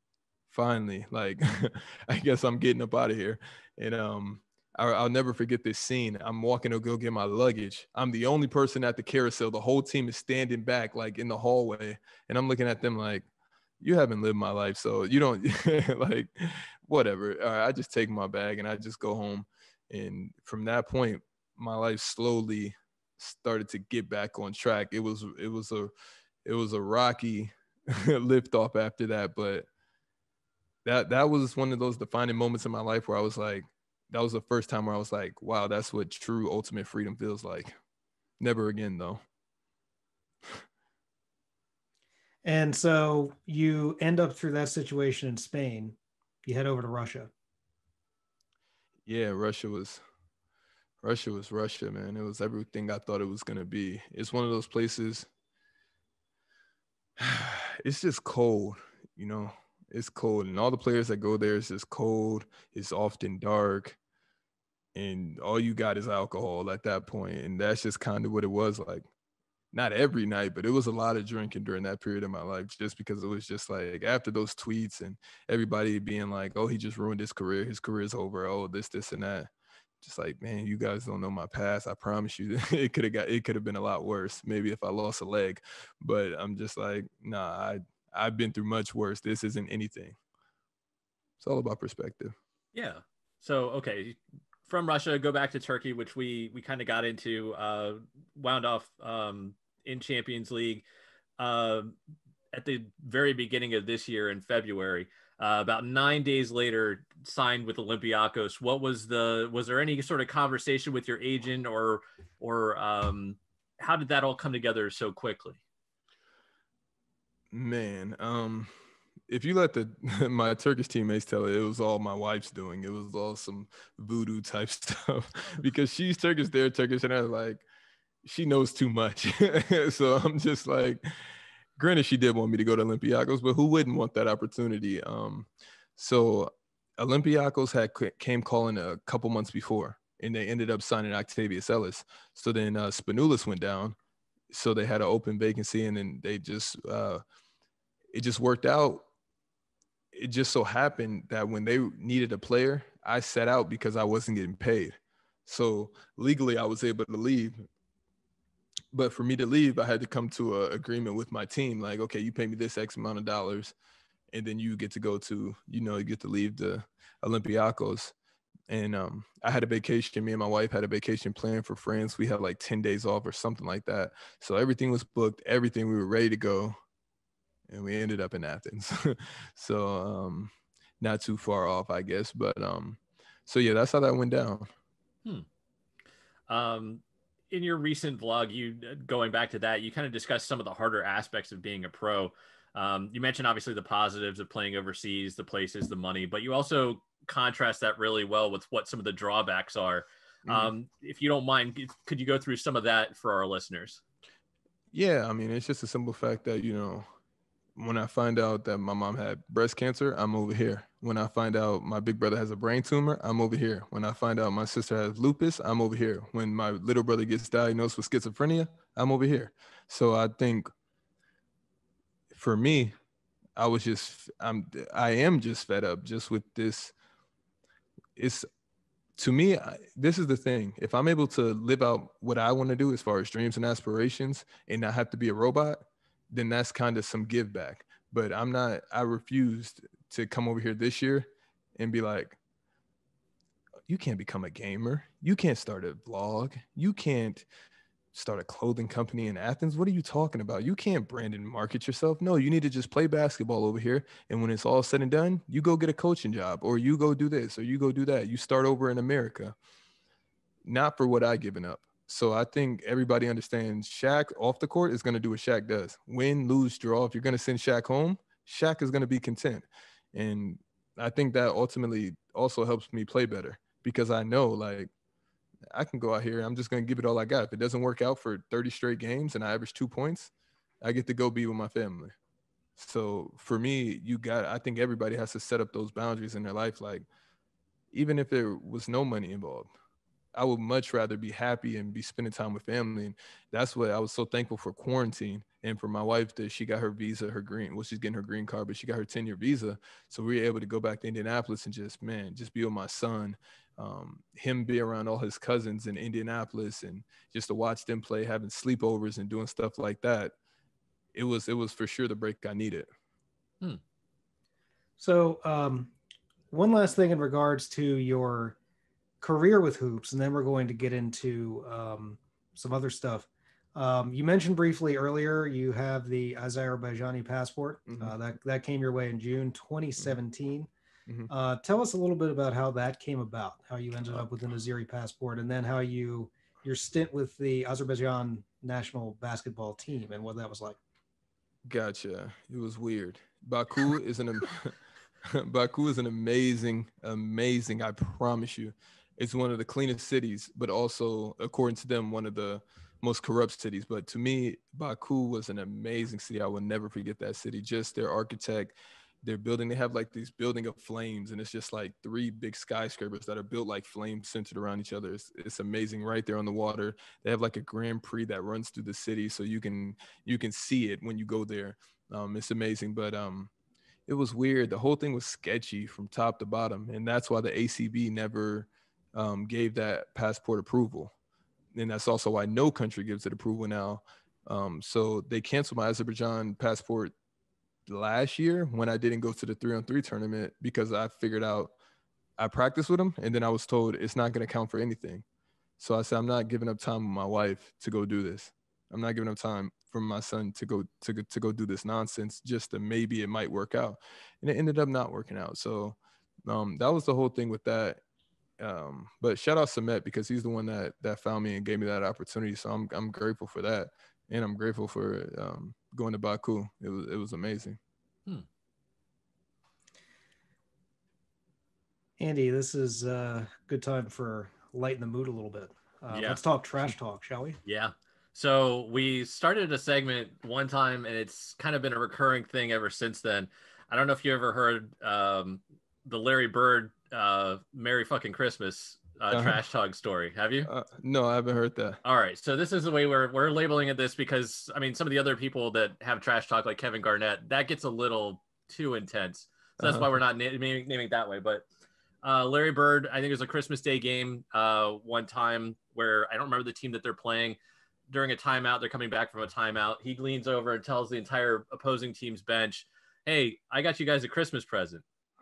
finally like i guess i'm getting up out of here and um I, will never forget this scene. I'm walking to go get my luggage. I'm the only person at the carousel. The whole team is standing back like in the hallway and i'm looking at them like you haven't lived my life so you don't like whatever. I just take my bag and i just go home. And from that point my life slowly started to get back on track. It was it was a it was a rocky lift off after that, but that that was one of those defining moments in my life where I was like, that was the first time where I was like, wow, that's what true ultimate freedom feels like. Never again though. And so you end up through that situation in Spain. You head over to Russia. Yeah, Russia was Russia was Russia, man. It was everything I thought it was gonna be. It's one of those places. It's just cold, you know. It's cold, and all the players that go there is just cold. It's often dark, and all you got is alcohol at that point, and that's just kind of what it was like. Not every night, but it was a lot of drinking during that period of my life, just because it was just like after those tweets and everybody being like, "Oh, he just ruined his career. His career's over. Oh, this, this, and that." just like man you guys don't know my past i promise you it could have got it could have been a lot worse maybe if i lost a leg but i'm just like nah i i've been through much worse. This isn't anything. It's all about perspective. Yeah. So okay. From russia go back to turkey which we we kind of got into uh wound off um in champions league uh, at the very beginning of this year in february uh, about nine days later signed with Olympiacos. What was the was there any sort of conversation with your agent or or um, how did that all come together so quickly? Man, um, if you let the my Turkish teammates tell it, it was all my wife's doing. It was all some voodoo type stuff because she's Turkish, they're Turkish, and I'm like, she knows too much. so I'm just like, granted, she did want me to go to Olympiacos, but who wouldn't want that opportunity? Um, so Olympiacos had came calling a couple months before, and they ended up signing Octavius Ellis. So then uh, went down, so they had an open vacancy, and then they just uh, it just worked out. It just so happened that when they needed a player, I set out because I wasn't getting paid. So legally, I was able to leave, but for me to leave, I had to come to an agreement with my team. Like, okay, you pay me this X amount of dollars, and then you get to go to, you know, you get to leave the Olympiacos. And um, I had a vacation. Me and my wife had a vacation planned for France. We had like 10 days off or something like that. So everything was booked, everything, we were ready to go. And we ended up in Athens. so um, not too far off, I guess. But um, so yeah, that's how that went down. Hmm. Um, in your recent vlog, you going back to that, you kind of discussed some of the harder aspects of being a pro. Um, you mentioned obviously the positives of playing overseas, the places, the money, but you also contrast that really well with what some of the drawbacks are. Mm-hmm. Um, if you don't mind, could you go through some of that for our listeners? Yeah, I mean, it's just a simple fact that you know when I find out that my mom had breast cancer, I'm over here. When I find out my big brother has a brain tumor, I'm over here. When I find out my sister has lupus, I'm over here. When my little brother gets diagnosed with schizophrenia, I'm over here. So I think for me, I was just I'm I am just fed up just with this. It's to me, this is the thing. If I'm able to live out what I want to do as far as dreams and aspirations and not have to be a robot, then that's kind of some give back. But I'm not, I refused to come over here this year and be like, you can't become a gamer. You can't start a vlog. You can't start a clothing company in Athens. What are you talking about? You can't brand and market yourself. No, you need to just play basketball over here. And when it's all said and done, you go get a coaching job or you go do this or you go do that. You start over in America. Not for what I given up. So I think everybody understands Shaq off the court is going to do what Shaq does. Win, lose, draw. If you're going to send Shaq home, Shaq is going to be content. And I think that ultimately also helps me play better because I know like I can go out here. I'm just going to give it all I got. If it doesn't work out for 30 straight games and I average two points, I get to go be with my family. So for me, you got, I think everybody has to set up those boundaries in their life. Like, even if there was no money involved, I would much rather be happy and be spending time with family. And that's what I was so thankful for quarantine and for my wife that she got her visa, her green, well, she's getting her green card, but she got her 10 year visa. So we were able to go back to Indianapolis and just, man, just be with my son, um, him be around all his cousins in Indianapolis and just to watch them play, having sleepovers and doing stuff like that. It was, it was for sure the break I needed. Hmm. So, um, one last thing in regards to your career with hoops, and then we're going to get into um, some other stuff. Um, you mentioned briefly earlier you have the Azerbaijani passport mm-hmm. uh, that that came your way in June 2017. Mm-hmm. Uh, tell us a little bit about how that came about, how you ended up with an Azeri passport, and then how you your stint with the Azerbaijan national basketball team and what that was like. Gotcha. It was weird. Baku is an Baku is an amazing, amazing. I promise you, it's one of the cleanest cities, but also, according to them, one of the most corrupt cities. But to me, Baku was an amazing city. I will never forget that city. Just their architect, their building. They have like this building of flames, and it's just like three big skyscrapers that are built like flames centered around each other. It's, it's amazing. Right there on the water, they have like a Grand Prix that runs through the city, so you can you can see it when you go there. Um, it's amazing, but um, it was weird. The whole thing was sketchy from top to bottom, and that's why the ACB never um, gave that passport approval. And that's also why no country gives it approval now. Um, so they canceled my Azerbaijan passport last year when I didn't go to the three on three tournament because I figured out I practiced with them and then I was told it's not going to count for anything. So I said, I'm not giving up time with my wife to go do this. I'm not giving up time for my son to go to, to go do this nonsense just to maybe it might work out. And it ended up not working out. So um, that was the whole thing with that. Um, but shout out Samet because he's the one that that found me and gave me that opportunity. So I'm I'm grateful for that, and I'm grateful for um, going to Baku. It was it was amazing. Hmm. Andy, this is a good time for lighten the mood a little bit. Uh, yeah. Let's talk trash talk, shall we? Yeah. So we started a segment one time, and it's kind of been a recurring thing ever since then. I don't know if you ever heard um, the Larry Bird uh, "Merry Fucking Christmas" uh, uh-huh. trash talk story. Have you? Uh, no, I haven't heard that. All right, so this is the way we're we're labeling it this because I mean some of the other people that have trash talk like Kevin Garnett that gets a little too intense. So that's uh-huh. why we're not naming, naming that way. But uh, Larry Bird, I think it was a Christmas Day game uh, one time where I don't remember the team that they're playing. During a timeout, they're coming back from a timeout. He leans over and tells the entire opposing team's bench, "Hey, I got you guys a Christmas present."